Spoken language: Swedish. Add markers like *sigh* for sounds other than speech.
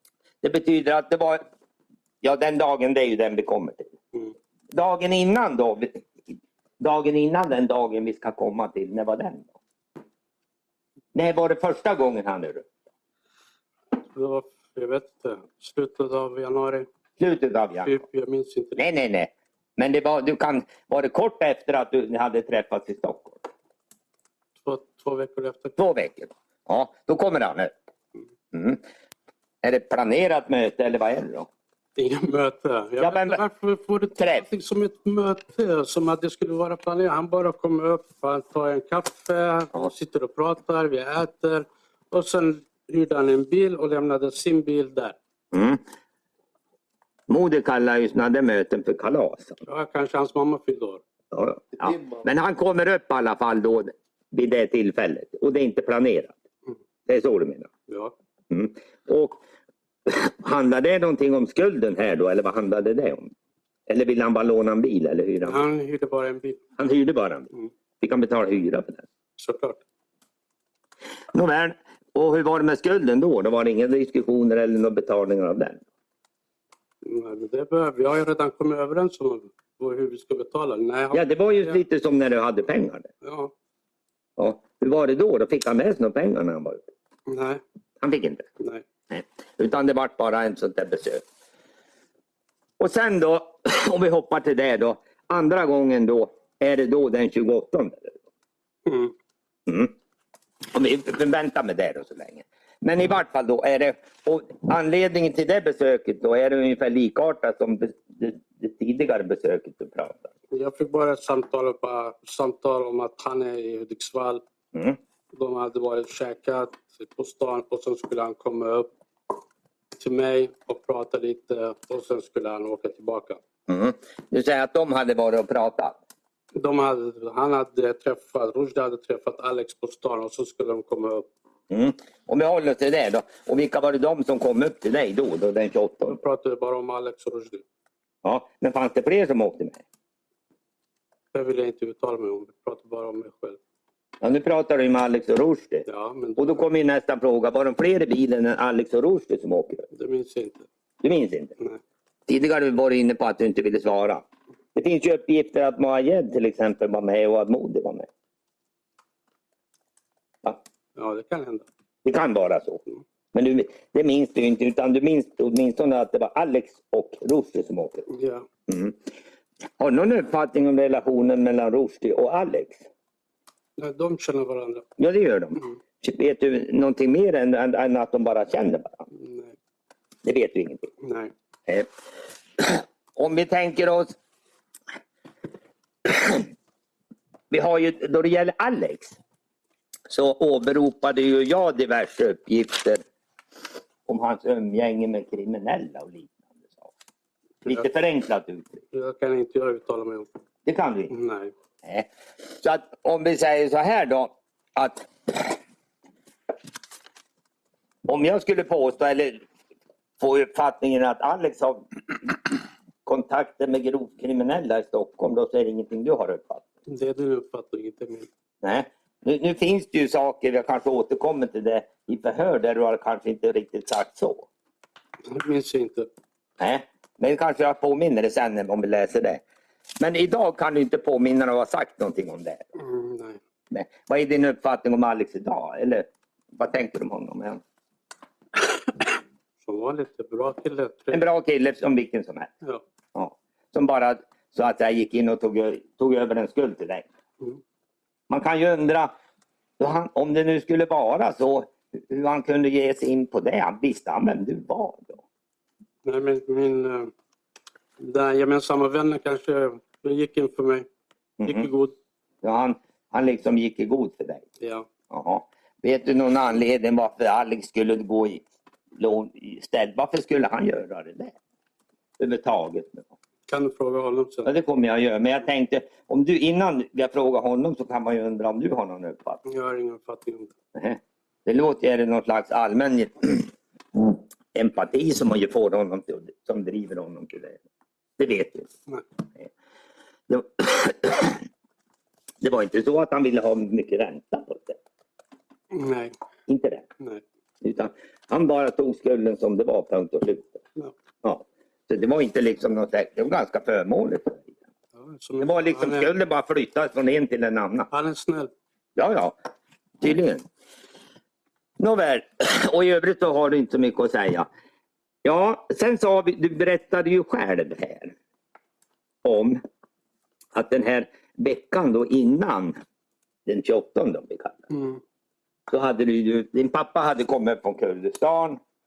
Det betyder att det var, ja den dagen det är ju den vi kommer till. Mm. Dagen innan då, dagen innan den dagen vi ska komma till, när var den? då? När var det första gången han är runt? Det var, jag vet inte, slutet av januari. Slutet av januari? Typ, jag minns inte. Nej, nej, nej. Men det var, du kan, var det kort efter att du hade träffats i Stockholm? Två, två veckor efter. Två veckor? Ja, då kommer han upp. Mm. Är det planerat möte eller vad är det då? Inget möte. Jag Ja, vet men- inte varför får du Träff. någonting som ett möte? Som att det skulle vara planerat. Han bara kommer upp, han tar en kaffe, Ja. sitter och pratar, vi äter. Och sen hyrde han en bil och lämnade sin bil där. Mm. Modi Mm. kallar ju sådana där möten för kalas. Ja, kanske hans mamma fyllde år. Ja, ja. Men han kommer upp i alla fall då vid det tillfället och det är inte planerat. Mm. Det är så du menar? Ja. Mm. Och *clears throat* handlar det någonting om skulden här då eller vad handlade det om? Eller ville han bara låna en bil eller hyra? Han, Han hyrde bara en bil, han hyrde bara en bil. Mm. Fick han betala hyra för den? såklart. Nåväl, och hur var det med skulden då? Det var det inga diskussioner eller några betalningar av den? Nej, men det behöver, vi har ju redan kommit överens om hur vi ska betala. Nej, han, Ja, det var ju Ja. lite som när du hade pengar. där. ja, Ja. Hur var det då? Då fick han med sig några pengar när han var ute? nej, Han fick inte. nej. Nej. Utan det vart bara en sånt där besök. Och sen då, *clears throat* om vi hoppar till det då. Andra gången då, är det då den 28? Mm. Mm. Och vi väntar med det då så länge. Men i vart fall då är det, och anledningen till det besöket då är det ungefär likartat som det, det, det tidigare besöket du pratade Jag fick bara ett samtal, på, samtal om att han är i Hudiksvall. om. Mm. De hade varit och käkat på stan och sen skulle han komma upp till mig och prata lite och sen skulle han åka tillbaka. Mm. Du säger att de hade varit och pratat. De hade, han hade träffat, Rushdie hade träffat Alex på stan och så skulle de komma upp. Mm. Om vi håller oss till det då. Och vilka var det de som kom upp till dig då, då den 28? De pratade bara om Alex och Rushdie. Ja. Men fanns det fler som åkte med? Det vill jag inte uttala mig om. Jag pratar bara om mig själv. Ja, nu pratar du ju med Alex och Rushdie. Ja, men Och då kommer ju nästa fråga. Var de fler i bilen än Alex och Rushdie som åker upp? det minns jag inte. Du minns inte? Nej. Tidigare var du inne på att du inte ville svara. Det finns ju uppgifter att Moayed till exempel var med och att Modi var med. Ja, Ja, det kan hända. det kan vara så. Men du, det minns du inte utan du minns åtminstone att det var Alex och Rushdie som åkte. upp. Ja. Mm. Har du någon uppfattning om relationen mellan Rushdie och Alex? Nej, de känner varandra. Ja, det gör de. Vet du någonting mer än, än, än att de bara känner varandra? Nej. Det vet du ingenting. Nej. Eh, *clears throat* Om vi tänker oss... *clears throat* Vi har ju, då det gäller Alex så åberopade ju jag diverse uppgifter om hans umgänge med kriminella och liknande saker. Lite förenklat uttryckt. Det kan inte jag uttala mig om. Det kan du inte. Nej. Nej. Så att om vi säger så här då att om jag skulle påstå eller få uppfattningen att Alex har kontakter med grovt kriminella i Stockholm, då så är det ingenting du har uppfattat. Det är din uppfattning, inte min. Nej. Nu, nu finns det ju saker, jag kanske återkommer till det i förhör där du har kanske inte riktigt sagt så. Det minns jag inte. Nej. Men kanske jag påminner det sen om vi läser det. Men idag kan du inte påminna dig att ha sagt någonting om det. Mm, nej. Nej. Vad är din uppfattning om Alex idag? Eller vad tänker du om honom? Som vanligt, bra kille. En bra kille som vilken som helst. Ja. Ja. Som bara så att jag gick in och tog, tog över en skuld till dig. Mm. Man kan ju undra hur han, om det nu skulle vara så hur han kunde ge sig in på det. Han visste han vem du var då? Nej, men min... eh, Den gemensamma vännen kanske den gick in för mig. Gick i Mhm. god. Ja, han, han liksom gick i god för dig. Ja. Jaha. Vet du någon anledning varför Alex skulle gå i lån i ställ? Varför skulle han göra det där? Överhuvudtaget. Kan du fråga honom Ja, sen? det kommer jag göra. Men jag tänkte, om du innan jag frågar honom så kan man ju undra om du har någon uppfattning. Jag har ingen uppfattning om det. Nähä. Det låter, är det någon slags allmän *clears throat* empati som man ju får honom till, som driver honom till det? Det vet du. Nej. Det, *clears throat* det var inte så att han ville ha mycket ränta på det. Nej. Inte det. Nej. Utan han bara tog skulden som det var, punkt och slut. Ja. Ja. Så det var inte liksom något, slags- det var ganska förmånligt. för dig. Ja, som- Det var liksom han, är, skulden bara flyttas från en till en annan. han är snäll. Ja, ja. Tydligen. Nåväl, *clears throat* och i övrigt så har du inte så mycket att säga. Ja, sen sa vi, du berättade ju själv här om att den här veckan då innan den 28 om vi kallar det, Mm. så hade du ju, din pappa hade kommit upp från Kurdistan